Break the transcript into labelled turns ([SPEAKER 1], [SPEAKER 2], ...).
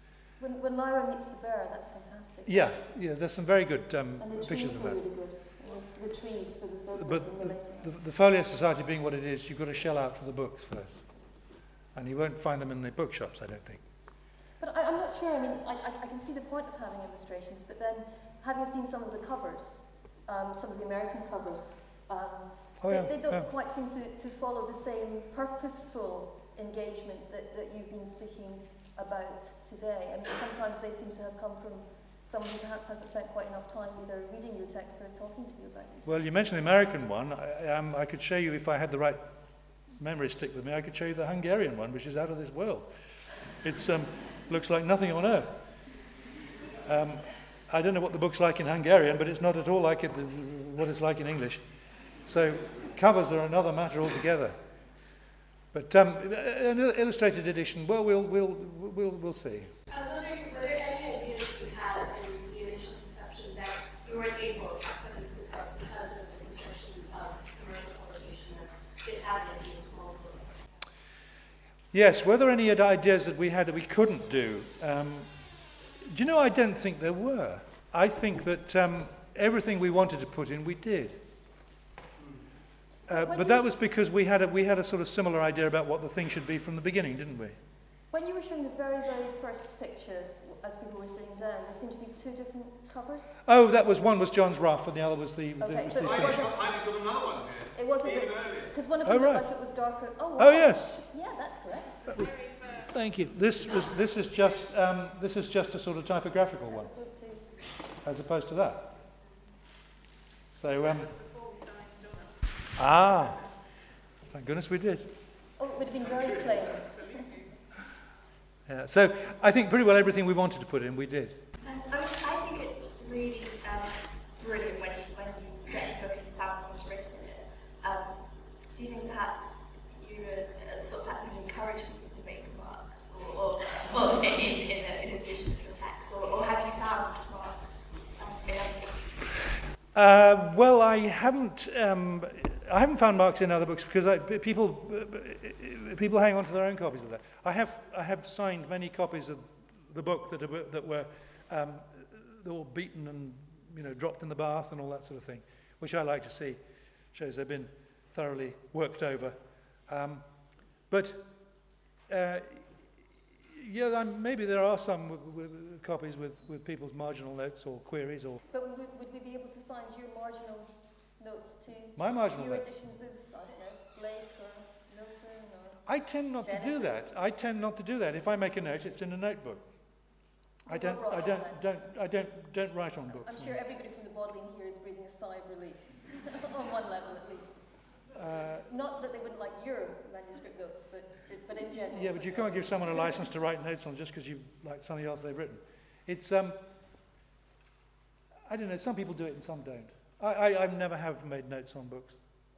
[SPEAKER 1] When, when Lyra meets the bear, that's fantastic.
[SPEAKER 2] Yeah, yeah. There's some very good um,
[SPEAKER 1] And the trees
[SPEAKER 2] pictures of
[SPEAKER 1] were
[SPEAKER 2] that.
[SPEAKER 1] really good. The, the trees for the third
[SPEAKER 2] But the, the, the Folio Society being what it is, you've got to shell out for the books first. And you won't find them in the bookshops, I don't think.
[SPEAKER 1] But I, I'm not sure. I mean, I, I, I can see the point of having illustrations, but then having seen some of the covers, um, some of the American covers, um,
[SPEAKER 2] Oh, yeah,
[SPEAKER 1] they, they don't
[SPEAKER 2] yeah.
[SPEAKER 1] quite seem to, to follow the same purposeful engagement that, that you've been speaking about today. I mean, sometimes they seem to have come from someone who perhaps hasn't spent quite enough time either reading your text or talking to you about it.
[SPEAKER 2] Well, you mentioned the American one. I, um, I could show you, if I had the right memory stick with me, I could show you the Hungarian one, which is out of this world. It um, looks like nothing on earth. Um, I don't know what the book's like in Hungarian, but it's not at all like it, what it's like in English. So covers are another matter altogether. But um, an illustrated edition, well, we'll, we'll, we'll, we'll see.
[SPEAKER 3] I was wondering, were there any ideas that you had in the initial conception that you weren't able to put into the book because of the constrictions of commercial publication and it having to be a small book?
[SPEAKER 2] Yes, were there any ideas that we had that we couldn't do? Um, do you know, I don't think there were. I think that um, everything we wanted to put in, we did. Uh, but that was because we had, a, we had a sort of similar idea about what the thing should be from the beginning, didn't we?
[SPEAKER 1] When you were showing the very, very first picture, as people were sitting down, there seemed to be two different covers.
[SPEAKER 2] Oh, that was one was John's rough and the other was the. the,
[SPEAKER 1] Okay,
[SPEAKER 2] was
[SPEAKER 1] so
[SPEAKER 2] the
[SPEAKER 4] I
[SPEAKER 1] wasn't-
[SPEAKER 4] got, I just got another one here.
[SPEAKER 1] It wasn't because one of
[SPEAKER 2] Oh,
[SPEAKER 1] them
[SPEAKER 2] right.
[SPEAKER 1] looked like it was darker. Oh,
[SPEAKER 2] Oh, yes.
[SPEAKER 1] Yeah, that's correct.
[SPEAKER 2] That was, thank you. This, was, this, is just, um, this is just a sort of typographical
[SPEAKER 1] As
[SPEAKER 2] one,
[SPEAKER 1] opposed to
[SPEAKER 2] as opposed to that. So, um,
[SPEAKER 5] Before we signed Donna.
[SPEAKER 2] ah, thank goodness we did.
[SPEAKER 1] oh, it would have been very plain.
[SPEAKER 2] Yeah, so I think pretty well everything we wanted to put in, we did.
[SPEAKER 3] And I, was, I think it's really um, brilliant when you, when you get a book and to written in it. Um, do you think perhaps you would uh, sort of perhaps encourage people to make remarks or, or well, in, in, in, a, in addition to the text, or, or have you found marks um?
[SPEAKER 2] Uh, well, I haven't, um, I haven't found marks in other books because I, people, people hang on to their own copies of that. I have, I have signed many copies of the book that, are, that were um, all beaten and you know dropped in the bath and all that sort of thing, which I like to see. Shows they've been thoroughly worked over. Um, but uh, yeah, maybe there are some with, with copies with, with people's marginal notes or queries or
[SPEAKER 1] But would, would we be able to find your marginal notes to
[SPEAKER 2] my marginal notes.
[SPEAKER 1] editions of, I don't know, Blake or Milton or...
[SPEAKER 2] I tend not to do that. I tend not to do that. If I make a note, it's in a notebook. I
[SPEAKER 1] You
[SPEAKER 2] don't,
[SPEAKER 1] don't
[SPEAKER 2] I
[SPEAKER 1] write
[SPEAKER 2] don't,
[SPEAKER 1] on
[SPEAKER 2] don't, I don't, don't write on books.
[SPEAKER 1] I'm sure everybody from the Bodleian here is breathing a sigh of relief, on one level at least.
[SPEAKER 2] Uh,
[SPEAKER 1] Not that they wouldn't like your manuscript notes, but, but in general.
[SPEAKER 2] yeah, but you can't give someone a license to write notes on just because you like something else they've written. It's, um, I don't know, some people do it and some don't. I, I, I never have made notes on books.